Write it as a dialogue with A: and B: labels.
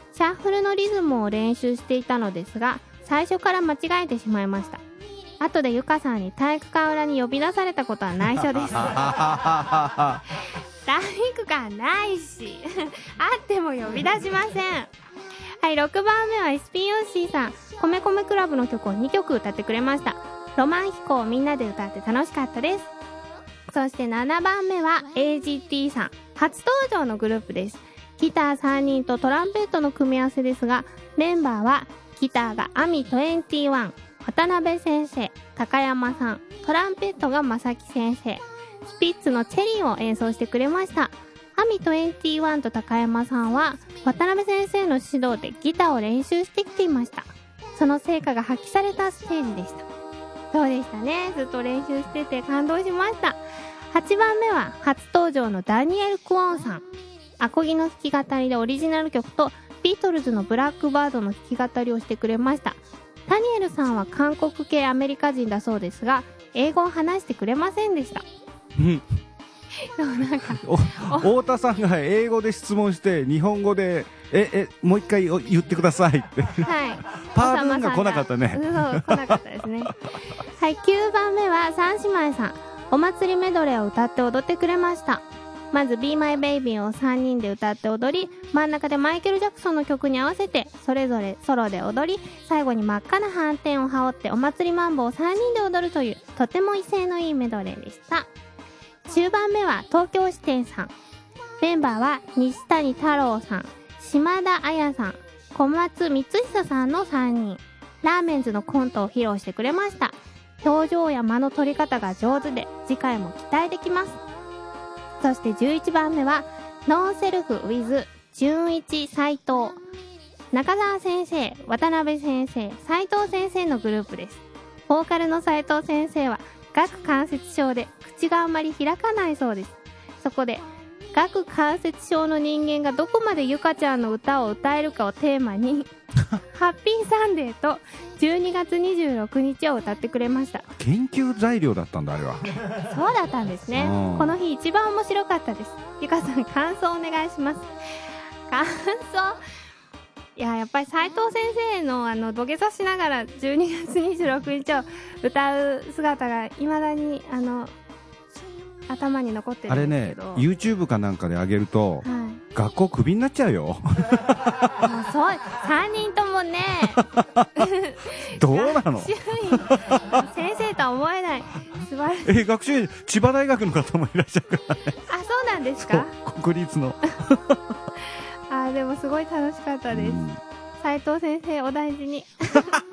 A: シャッフルのリズムを練習していたのですが最初から間違えてしまいました後でゆかさんに体育館裏に呼び出されたことは内緒です 体育館ないし あっても呼び出しませんはい、6番目は SPOC さん。米米クラブの曲を2曲歌ってくれました。ロマン飛行をみんなで歌って楽しかったです。そして7番目は AGT さん。初登場のグループです。ギター3人とトランペットの組み合わせですが、メンバーはギターがアミ21、渡辺先生、高山さん、トランペットが正木先生、スピッツのチェリーを演奏してくれました。アミ21と高山さんは渡辺先生の指導でギターを練習してきていましたその成果が発揮されたステージでしたそうでしたねずっと練習してて感動しました8番目は初登場のダニエル・クオンさんアコギの弾き語りでオリジナル曲とビートルズの「ブラックバード」の弾き語りをしてくれましたダニエルさんは韓国系アメリカ人だそうですが英語を話してくれませんでした
B: うん
A: でもなんか
B: お太田さんが英語で質問して日本語で「ええもう一回お言ってください」 って
A: はい
B: パールーンが来なかったね
A: そう、来なかったですね。はい、9番目は三姉妹さん。お祭りメドレーを歌って踊ってくれました。まず Be My Baby を3人で歌って踊り、真ん中でマイケル・ジャクソンの曲に合わせて、それぞれソロで踊り、最後に真っ赤な斑点を羽織ってお祭りマンボを3人で踊るという、とても威勢のいいメドレーでした。10番目は東京支店さん。メンバーは西谷太郎さん、島田彩さん、小松光久さんの3人。ラーメンズのコントを披露してくれました。表情や間の取り方が上手で、次回も期待できます。そして11番目は、ノンセルフ with 純一斎藤。中澤先生、渡辺先生、斎藤先生のグループです。ボーカルの斎藤先生は、顎関節症で口があまり開かないそうです。そこで、顎関節症の人間がどこまでゆかちゃんの歌を歌えるかをテーマ に、ハッピーサンデーと12月26日を歌ってくれました。
B: 研究材料だったんだあれは
A: そうだったんですね
B: うん。
A: この日一番面白かったです。ゆかさん、感想お願いします。感想いや、やっぱり斉藤先生のあの土下座しながら12月26日を歌う姿がいまだにあの頭に残って
B: あ
A: る
B: れ
A: んですけ
B: ね
A: ど。
B: YouTube かなんかで上げると
A: はい
B: 学校クビになっちゃうよ
A: もうそう、3人とも ね、
B: どうなの
A: 周囲先生とは思えない。素晴らしい。
B: え学習院千葉大学の方もいらっしゃるからね
A: あ、そうなんです
B: そ
A: か
B: う国立の
A: あ、でもすごい楽しかったです。斉藤先生お大事に